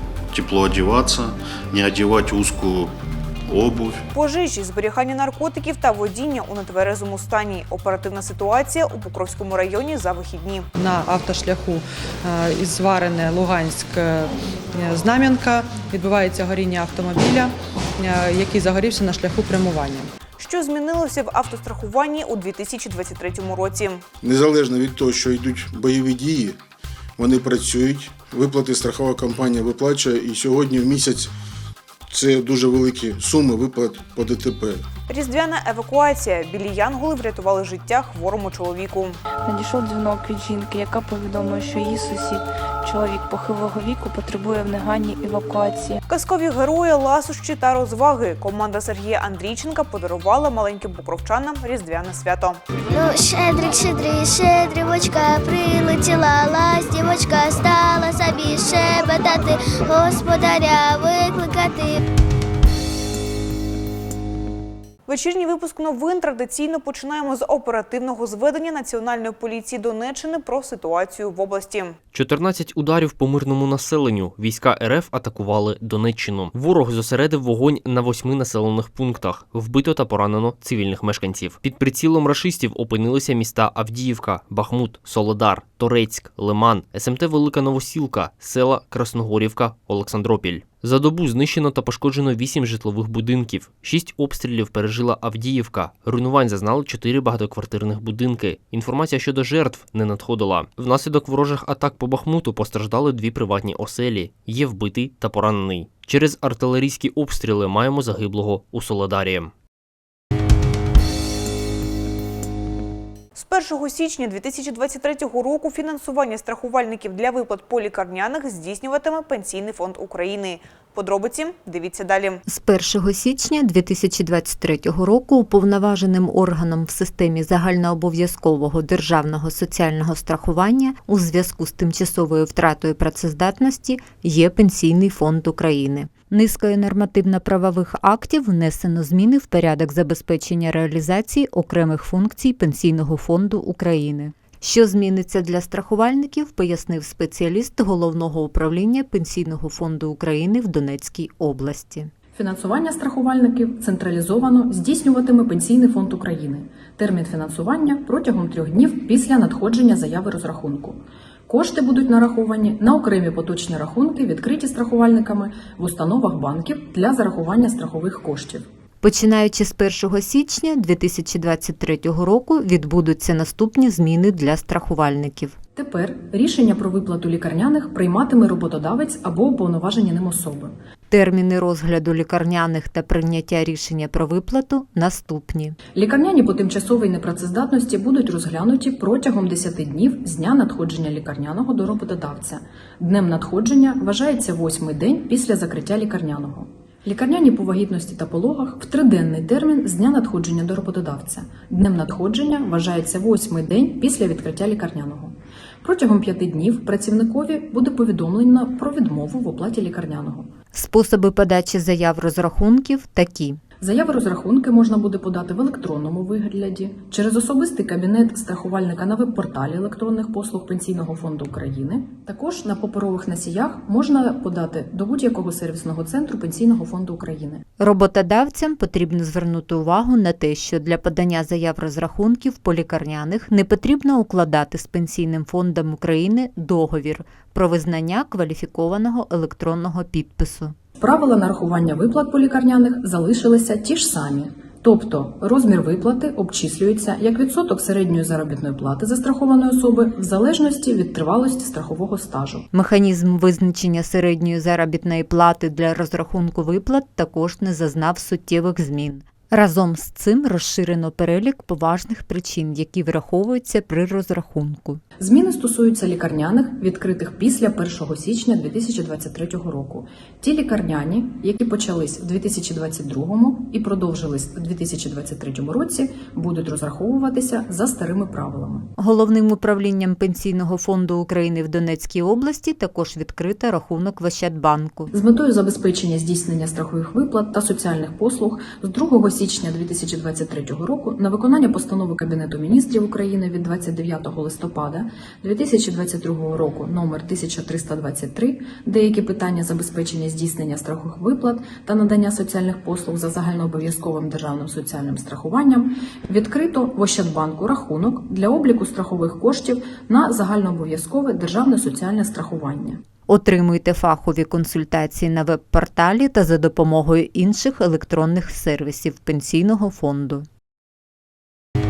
тепло одягатися, не одягати узку обувь. Пожежі, зберігання наркотиків та водіння у нетверезому стані. Оперативна ситуація у Покровському районі за вихідні. на автошляху е, із Зварене Луганськ е, Знам'янка відбувається горіння автомобіля, е, який загорівся на шляху прямування. Що змінилося в автострахуванні у 2023 році? Незалежно від того, що йдуть бойові дії, вони працюють. Виплати страхова компанія виплачує, і сьогодні в місяць це дуже великі суми виплат по ДТП. Різдвяна евакуація. Білі янголи врятували життя хворому чоловіку. Надійшов дзвінок від жінки, яка повідомила, що її сусід, чоловік похилого віку, потребує в негайній евакуації. Казкові герої, ласощі та розваги. Команда Сергія Андрійченка подарувала маленьким покровчанам різдвяне свято. Ну, щедрик, щедрий, щедрівочка, прилетіла ластівочка, стала собі щебетати, господаря викликати. Вечірній випуск новин традиційно починаємо з оперативного зведення Національної поліції Донеччини про ситуацію в області. 14 ударів по мирному населенню. Війська РФ атакували Донеччину. Ворог зосередив вогонь на восьми населених пунктах. Вбито та поранено цивільних мешканців. Під прицілом рашистів опинилися міста Авдіївка, Бахмут, Солодар, Торецьк, Лиман, СМТ Велика Новосілка, села Красногорівка, Олександропіль. За добу знищено та пошкоджено 8 житлових будинків. 6 обстрілів пережила Авдіївка. Руйнувань зазнали 4 багатоквартирних будинки. Інформація щодо жертв не надходила. Внаслідок ворожих атак по Бахмуту постраждали дві приватні оселі. Є вбитий та поранений. Через артилерійські обстріли маємо загиблого у Солодарі. З 1 січня 2023 року фінансування страхувальників для виплат по лікарняних здійснюватиме Пенсійний фонд України. Подробиці дивіться далі. З 1 січня 2023 року уповноваженим органом в системі загальнообов'язкового державного соціального страхування у зв'язку з тимчасовою втратою працездатності є Пенсійний фонд України. Низкою нормативно-правових актів внесено зміни в порядок забезпечення реалізації окремих функцій Пенсійного фонду України. Що зміниться для страхувальників, пояснив спеціаліст головного управління Пенсійного фонду України в Донецькій області. Фінансування страхувальників централізовано здійснюватиме Пенсійний фонд України. Термін фінансування протягом трьох днів після надходження заяви розрахунку. Кошти будуть нараховані на окремі поточні рахунки, відкриті страхувальниками в установах банків для зарахування страхових коштів. Починаючи з 1 січня 2023 року відбудуться наступні зміни для страхувальників. Тепер рішення про виплату лікарняних прийматиме роботодавець або уповноважені ним особи. Терміни розгляду лікарняних та прийняття рішення про виплату наступні. Лікарняні по тимчасовій непрацездатності будуть розглянуті протягом 10 днів з дня надходження лікарняного до роботодавця. Днем надходження вважається восьмий день після закриття лікарняного. Лікарняні по вагітності та пологах в триденний термін з дня надходження до роботодавця. Днем надходження вважається восьмий день після відкриття лікарняного. Протягом п'яти днів працівникові буде повідомлено про відмову в оплаті лікарняного. Способи подачі заяв розрахунків такі: Заяви розрахунки можна буде подати в електронному вигляді через особистий кабінет страхувальника на веб-порталі електронних послуг Пенсійного фонду України. Також на паперових носіях можна подати до будь-якого сервісного центру Пенсійного фонду України. роботодавцям потрібно звернути увагу на те, що для подання заяв розрахунків по лікарняних не потрібно укладати з Пенсійним фондом України договір про визнання кваліфікованого електронного підпису. Правила нарахування виплат по лікарняних залишилися ті ж самі. Тобто розмір виплати обчислюється як відсоток середньої заробітної плати застрахованої особи в залежності від тривалості страхового стажу. Механізм визначення середньої заробітної плати для розрахунку виплат також не зазнав суттєвих змін. Разом з цим розширено перелік поважних причин, які враховуються при розрахунку. Зміни стосуються лікарняних, відкритих після 1 січня 2023 року. Ті лікарняні, які почались в 2022 і продовжились у 2023 році, будуть розраховуватися за старими правилами. Головним управлінням Пенсійного фонду України в Донецькій області також відкрито рахунок в Ощадбанку. З метою забезпечення здійснення страхових виплат та соціальних послуг з 2 січня 2023 року на виконання постанови Кабінету міністрів України від 29 листопада 2022 року номер 1323 деякі питання забезпечення здійснення страхових виплат та надання соціальних послуг за загальнообов'язковим державним соціальним страхуванням відкрито в Ощадбанку рахунок для обліку страхових коштів на загальнообов'язкове державне соціальне страхування. Отримуйте фахові консультації на веб-порталі та за допомогою інших електронних сервісів Пенсійного фонду.